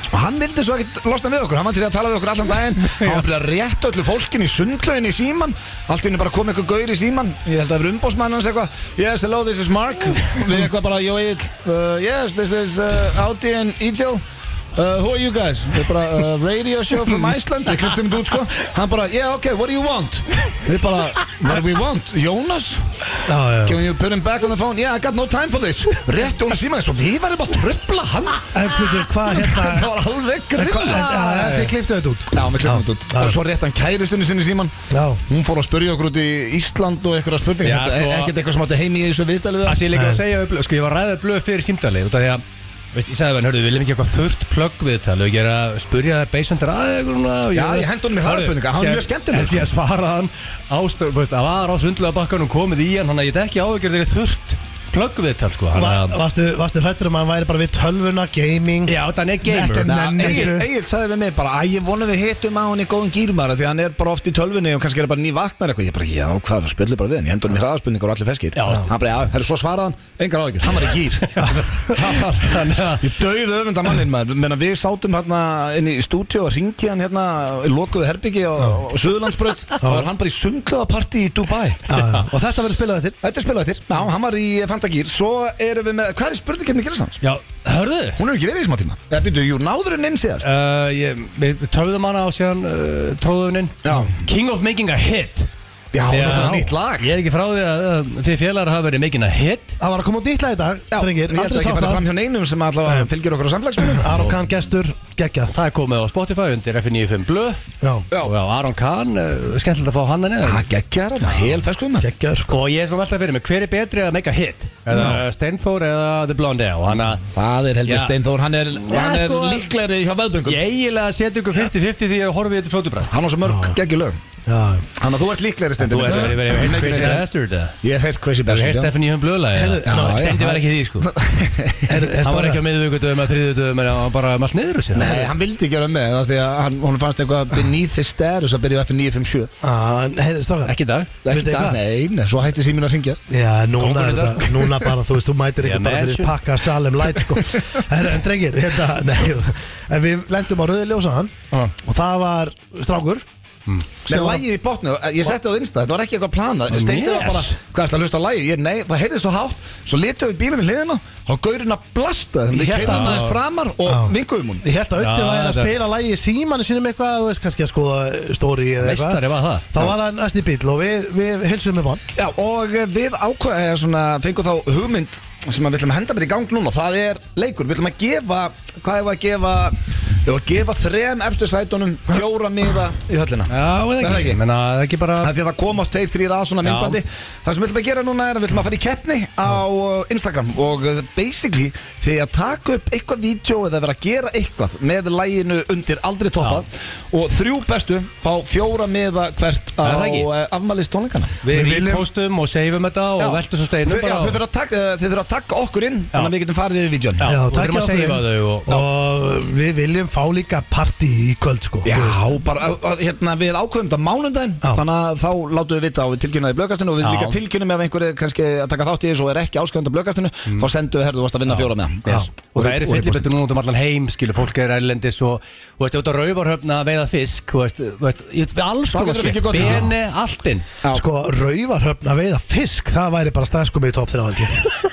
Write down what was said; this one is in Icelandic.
og hann vildi svo ekkert losna við okkur hann var til að tala við okkur allan daginn hann var byrjað að rétta öllu fólkin í sundlaugin í síman allt inni bara kom eitthvað gaur í síman ég held að það verið umbósmann hans eitthvað yes hello this is Mark við eitthvað bara jó Egil uh, yes this is uh, Audi and Egil Uh, who are you guys? Við bara, uh, radio show from Iceland Við kliftum þetta út sko Hann bara, yeah ok, what do you want? Við bara, what do we want? Jónas? Já, já. Can you put him back on the phone? Yeah, I got no time for this Rétti hún síma þess og við varum bara að tröfla hann En Pétur, hvað Það hérna var alveg en hvað- en- grilla já, Þið kliftu þetta út Já, með klefnum út Já. Og svo rétti hann kæristunni sinni síman Já. Hún fór að spyrja okkur út í Ísland og eitthvað spurning Já, sko- Ekkert eitthvað sem átti heim í þessu viðtalið Það sé ég líka Nei. að segja við blöð Sko, ég var ræðið blöð fyrir símdali Út af því að Veist, ég sagði við hann, hörðu, við viljum ekki eitthvað þurrt plögg við þetta Við gerum að spurja það beisvendur aðeins Já, ég hendi honum í hraðaspurningar, hann var mjög skemmtilegur, En síðan svaraði hann ástöð, veist, að var á svundlega bakkanum komið í hann Þannig að ég er ekki áhyggjur þeirri þurrt plögg við þetta, sko Þannig Va- að- Varstu varstu hræddur um að hann væri bara við tölvuna, gaming Já, þetta hann er gamer Þetta er- nenni Egil, þessu. Egil sagði við mig bara að ég vona við hittum á hann í góðum gýrmara því að hann er bara oft í tölvunni og kannski er bara ný vaknar eitthvað ég bara já hvað það spilur bara við hann ég hendur hann í hraðaspurningar og allir feskir Já. hann bara já herru svo svaraði hann engar áðgjur hann var í gýr Það var- Þannig að- ég dauði öfunda mannin maður menna við sátum hérna inn í stúdíu og ringi hann hérna í lokuðu herbyggi og, og Suðurlandsbröð og var hann bara í sundlöðaparti í Dubai Já, já. Og þetta verður spilað eftir Þetta er spilað eftir já hann var í fantagýr svo erum við með hvað er spurningkjarni Gilsans Já, hörðu hún er ekki verið í smá tíma eða býtu jú náðurinn inn síðast uh, ég, Við töfðum hana á síðan uh, tróðuninn Já. King of making a hit já, þetta er nýtt lag Ég er ekki frá því að uh, þið félagar hafa verið making a hit Það var að koma út nýtt lag í dag, Já, ég drengir held aldrei ekki að fara toppað. fram hjá neinum sem allavega fylgir okkur á samfélagsmiðlum Aron Kahn gestur, geggjað Það er komið á Spotify undir F95 Blö Já, Já. Og á Aron Kahn, uh, skemmtilegt að fá hann að neða Það geggjara, það er hel feskum maður. geggjaður sko Og ég er svona alltaf fyrir mig, hver er betri að make a hit? Eða no. Steinfor eða The Blonde Og hann að Það er heldur Já. Steinþór, hann er, hann er sko. líklegri hjá veðböngum Ég eiginlega setja ykkur 50-50 því að horfið þetta fljótubræð Hann á svo mörg geggjulög Já, Þannig að þú ert líklegri Þú Steinþór veist að ég verið heilt Crazy Ég Bastard eða? hef Crazy Þú heilt Bastard já. F95 Blöðlagi Heyrðu, já, Steindi já, var ekki í því sko er, er Hann var stóra- ekki á miðvíkutöðum að þriðutöðum en hann var bara um allt niður úr sér Nei, hann vildi ekki vera með það því að hann, honum fannst eitthvað beneath his status að byrja á FN957 Ah, en heyrðu, strákar Ekki í dag Ekki Vildi það, eitthvað? nei, nei, svo hætti síminn að syngja Já, núna, Kóngurinn sko. er þar. þetta, núna bara, þú veist, þú mætir Ég ykkur bara mention. fyrir pakka salem light, sko Herra, En drengir, hérna, nei, en við lendum á rauði ljósaðan Já. Og það var strákur Með lægið í botnu, ég setti það á insta Þetta var ekki eitthvað planað Steindi var Yes. bara, hvað er það að hlusta á lægið? Ég, nei, það heyrði svo hátt Svo litum við bílum í hliðina Og gaurinn að blasta þeim Við Ég held kemum að- aðeins framar Já. og vinguðum hún Ég held að Ötti Já, væri að þetta- spila lægi í símanu sínum eitthvað, þú veist, kannski að skoða stóri eða eitthvað. Meistari var það. Þá var hann næst í bíl og við, við hilsum upp á hann. Já, og eh, við ákvæða svona, fengum þá hugmynd sem að við ætlum að henda bara í gang núna og það er leikur, við ætlum að gefa hvað er að gefa, við ætlum að gefa þrem eftir sætunum fjóra miða í höllina Já, eða Það er ekki, ekki. menna það er ekki bara Það er því að það komast tveir, þrýr að svona Já. myndbandi Það sem við ætlum að gera núna er að við ætlum að fara í keppni á uh, Instagram og uh, basically því að taka upp eitthvað vídeo eða vera að gera eitthvað með læginu undir aldrei toppa og þrjú bestu fá fjóra miða hvert á Er það ekki? uh, afmælist tónleikana Við Við viljum- repostum og seifum þetta og veltum svo Þau- steinu já, bara þau þurfa að taka- eh, þau þurfa að taka okkur inn þannig að við getum farið yfir vídjón Já, Já, og takk þurfum að hjá seifa okkur. þau og, og Og við viljum fá líka partí í kvöld, sko. Já, bara að- að, hérna, við ákveðum þetta mánundaginn Já. Þannig að þá látum við vita og við tilkynnaði blökastinu og við Já. líka tilkynnum ef einhver er kannski að taka þátt í þessu og er ekki áskjöfandi blökastinu þá sendu við herðu varst að vinna fjóra með það. Já. Yes. Mm. Og það eru fyllibittur núna út um allan heim, skilu, fólk er erlendis og, og veist, út á rauvarhöfna að veiða fisk, og veist, veist, ég- við alls Þá konar getur þú shit. fengið gott í það. Bene, alltinn. Já. Sko, rauvarhöfn að veiða fisk, það væri bara stræðskummi í top 3 held ég.